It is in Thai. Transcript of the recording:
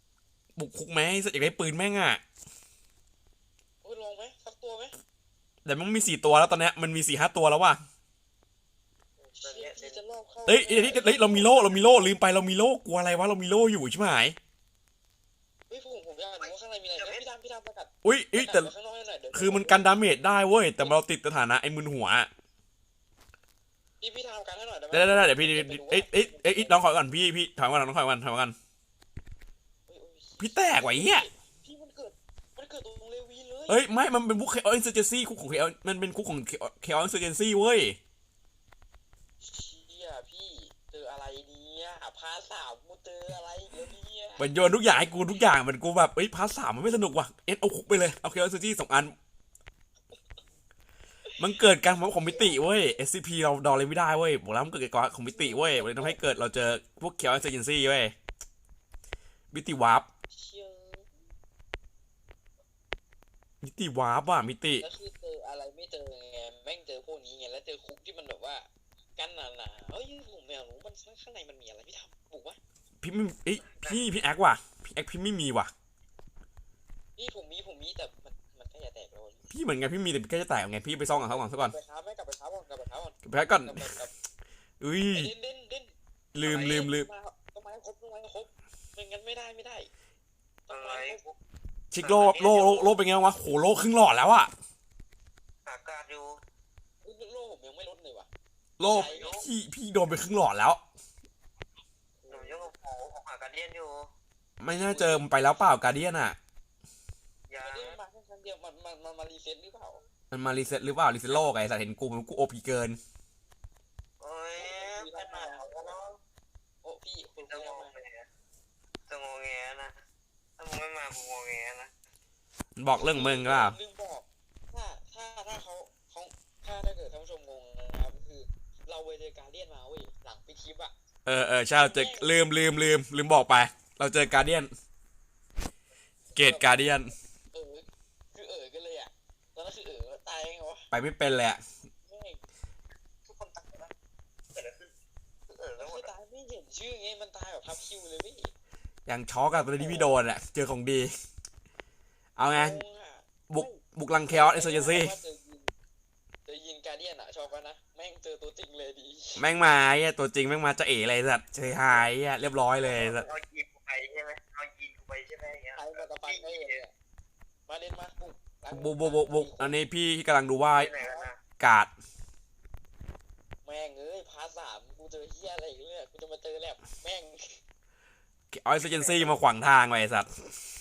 บุกคุกไหมอยากได้ปืนแม่งอะโอ้ยลองไหมสักตัวไหมแต่มันมีสี่ตัวแล้วตอนเนี้ยมันมีสี่ห้าตัวแล้วว่ะเชี่ยพี่จะรอบเข้าเอ้ยเอ้ยเอ้ยเรามีโล่เรามีโล่ลืมไปเรามีโล่กลัวอะไรวะเรามีโล่อยู่ใช่ไหมเฮ้ยผมผมอยากรู้ว่าข้างในมีอะไรเฮ้ยพี่ทามพี่ทามประกาศอุ้ยเอ้ยแต่ ประกาศไว้ข้างนอกให้หน่อยเดี๋ยวคือมันกันดาเมจได้เว้ย แต่เราติดสถานะไอ้มึนหัวอะพี่พี่ทามกันให้หน่อยได้ไหมได้ได้ได้เดี๋ยวพี่จะไปดูเอ้ยเอ้ยเอ้ยเอ้ยน้องขอก่อนพี่พี่ถอยก่อนน้องขอก่อนถอยก่อนเฮ้ยเฮ้ย พี่แตกว่ะไอ้เหี้ยพี่มันเกิดมันเกิดตรงเลวีเลยเอ้ยไม่ มันเป็นบุกเคออินเซอร์เจนซี่คุกของเคอมันเป็นคุกของเคออินเซอร์เจนซี่เว้ย เชี่ยพี่เจออะไรเนี่ยพาสามกูเจออะไรอีกแล้วเนี่ยมันโยนทุกอย่างให้กูทุกอย่างมันกูแบบเอ้ยพาร์ทสามมันไม่สนุกว่ะเอ็นเอาคุกไปเลยเอาเคออินเซอร์เจนซี่สองอัน มันเกิดการของของมิติเว้ย SCP เราดอเลยไม่ได้เว้ยบอกแล้วมันเกิดการของมิติเว้ยมันเลยทำให้เกิดเราเจอพวกเคออินเซอร์เจนซี่เว้ยมิติวาร์ป เชี่ย มิติวาร์ปอะมิติ แล้วคือเจออะไรไม่เจอไงแม่งเจอพวกนี้ไงแล้วเจอคุกที่มันแบบว่ากั้นหนาๆเอ้ยผมไม่อยากรู้มันข้างในมันมีอะไรพี่ทำบุกวะพี่ไม่เอ้ยพี่พี่แอคว่ะพี่แอคพี่ไม่มีว่ะนี่ผมมีผมมีแต่มันมันก็อย่าแตกเลยพี่เหมือนกันพี่มีแต่พี่แค่จะแตกไงพี่ไปซ่องกับเขาก่อนซะก่อนไปเท้าไหมกลับไปเท้าก่อนกลับไปเท้าก่อนไปก่อนกลับไปกลับอุ้ยเด่นเด่นเด่นลืมลืมลืมาต้องมาให้ครบต้องมาให้ครบไม่งั้นไม่ได้ไม่ได้ต้องมาให้ครบ ชิคโลโลโลโลเป็นไงวะโหโลครึ่งหลอดแล้วอะอากาศอยู่อุ๊ยโลผมยังไม่ลดเลยว่ะโลพี่พี่โดนไปครึ่งหลอดแล้วหนูยังกับโผของหากาเดียนอยู่ ไม่น่าเจอมันไปแล้วเปล่าการเดียนอะยังไม่ได้มาแค่ครั้งเดียวมันมันมันมารีเซ็ตหรือเปล่ามันมารีเซ็ตหรือเปล่ารีเซ็ตโลกไอ้สัตว์เห็นกูมันกูโอพีเกินโอ้ยไม่มาแล้วเนาะโอ้พี่คุณจะไม่งได้งมา แงจะงงแงนะถ้ามึง ไม่มากูงงแงนะมันบอกเรื่องมึงก็เปล่าลืมบอกถ้าถ้าถ้าเขาเขาถ้าถ้าเกิดท่านผู้ชมงงนะครับคือเราไปเจอการเดียนมาเว้ยหลังไปคลิปอะเออเออใช่เราเจอลืมลืมลืมลืมบอกไป เราเจอการเดียน เกตการเดียน เออคือเออกันเลยอะตอนนั้นคือเออตายไงวะไปไม่เป็นเลยอะแม่งทุกคนตักนะเกิดอะไรขึ้นเออแล้แล้ววหมคือดตายไม่เห็นชื่อไงมันตายแบบทับคิวเลยพี่ ยังช็อกกับตอนที่พี่โดนอะเจอของดี เอาไงงงอะบุกบุกลังแคอสเอเซอร์เจนซี่เจอยิงเจอยิงการเดียนอะชอบกันนะ แม่งเจอตัวจริงเลยดี แม่งมาไอ้เหี้ยตัวจริงแม่งมาจะเอ๋เลยสัตว์เฉยหายอะเรียบร้อยเลยสัตว์เอายีนกูไปใช่ไหมเอายีนกูไปใช่ไหมอย่างเงี้ยใครมาตะปันได้เลยอะมาเล่นมาบุกหลังบุกบุกบุกบุกอันนี้พี่กำลังดูว่าที่ไหนกันนะกาด แม่งเอ้ยพาร์ทสามกูเจอเฮียอะไรอีกเนี่ยกูจะมาเจอแลบแม่ง ออยเซนซี่มาขวางทางไว้ไอ้สัตว์